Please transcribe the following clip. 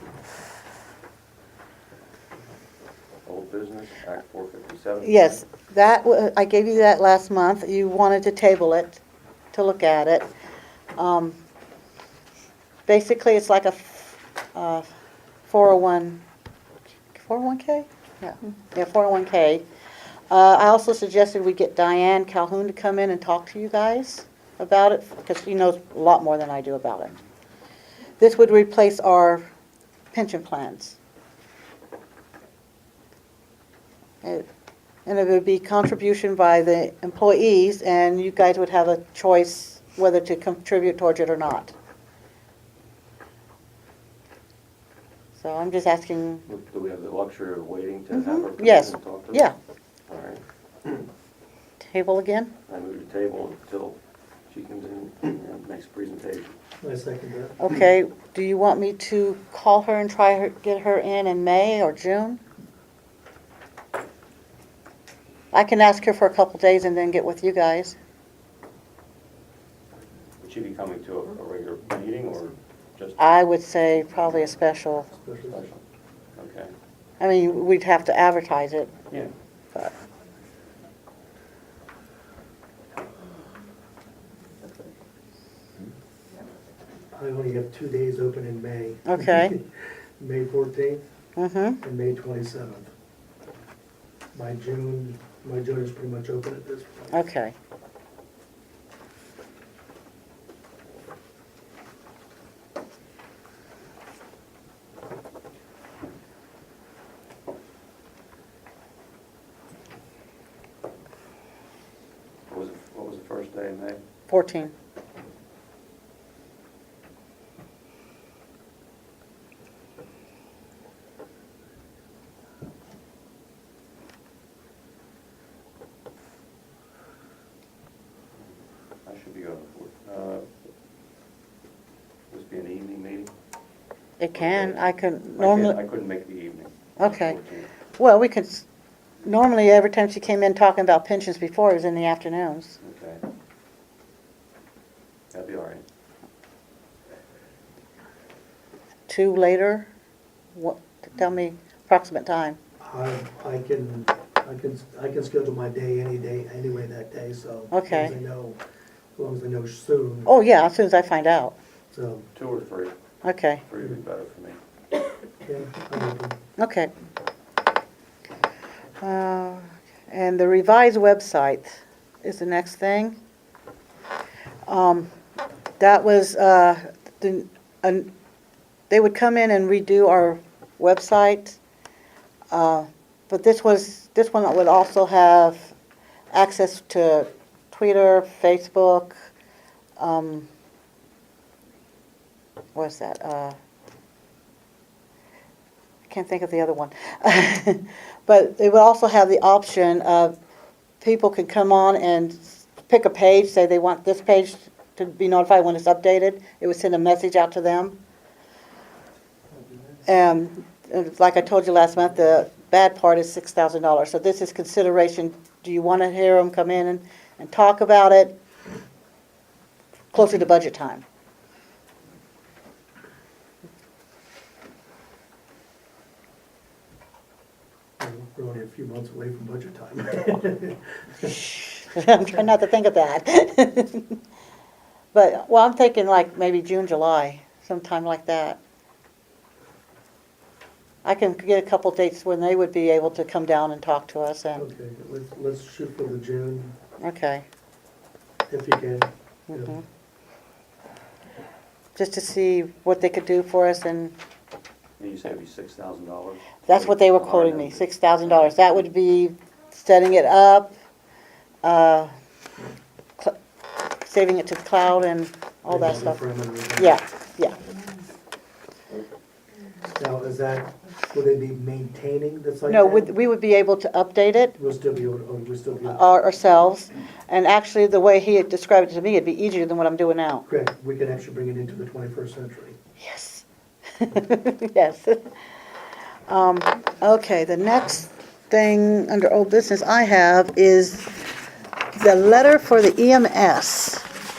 Old business, Act 457. Yes, that, wa- I gave you that last month. You wanted to table it, to look at it. Um, Basically, it's like a f- uh, 401, 401K? Yeah, yeah, 401K. Uh, I also suggested we get Diane Calhoun to come in and talk to you guys about it, because she knows a lot more than I do about it. This would replace our pension plans. It- And it would be contribution by the employees, and you guys would have a choice whether to contribute towards it or not. So I'm just asking, Do we have the luxury of waiting to have her come in Mm-hmm. yes, and talk to us? yeah, All right, table again? I move to table until she comes in and makes a presentation. I second that. Okay, do you want me to call her and try her, get her in in May or June? I can ask her for a couple days and then get with you guys. Would she be coming to a a regular meeting or just I would say probably a special, Special. special? Okay, I mean, we'd have to advertise it, yeah. but. I only have two days open in May. Okay. May fourteenth Mm-hmm. and May twenty-seventh. My June, my June is pretty much open at this point. Okay. What was, the- what was the first day in May? 14. I should be going for, uh, this be an evening meeting? It can, Okay. I can, I can't- I normally, couldn't make the evening. Okay. 14th. well, we could, s- normally, every time she came in talking about pensions before, it was in the afternoons. Okay. That'd be all right. Two later, what, tell me approximate time. I, I can, I can, I can schedule my day any day, anyway that day, so. Okay. As long as I know, as long as I know soon, Oh, yeah, as soon as I find out. so, Two or three, Okay, three would be better for me. yeah, I'm open. okay. Uh, And the revised website is the next thing. Um, That was, uh, the- an- they would come in and redo our website. Uh, But this was, this one would also have access to Twitter, Facebook, um, what's that? Uh, I can't think of the other one. But it would also have the option of, people could come on and pick a page, say they want this page to be notified when it's updated. It would send a message out to them. Um, and like I told you last month, the bad part is six thousand dollars, so this is consideration, do you wanna hear them come in and, and talk about it? Closer to budget time. We're only a few months away from budget time. I'm trying not to think of that. But, well, I'm thinking like maybe June, July, sometime like that. I can get a couple dates when they would be able to come down and talk to us and, Okay, let's, let's shoot for the June, okay. if you can. Yeah. mhm. Just to see what they could do for us and And you said it'd be six thousand dollars? That's what they were quoting me, six thousand dollars. That would be setting it up, uh, cl- saving it to the cloud and all that Maybe the stuff. parameter of it. Yeah, yeah. Now, is that, will they be maintaining the site? No, then? would- we would be able to update it We'll still be, able- oh, we'll still be, able- our- ourselves. And actually, the way he had described it to me, it'd be easier than what I'm doing now. correct, we can actually bring it into the twenty-first century. Yes. Yes. Um, Okay, the next thing under old business I have is the letter for the EMS.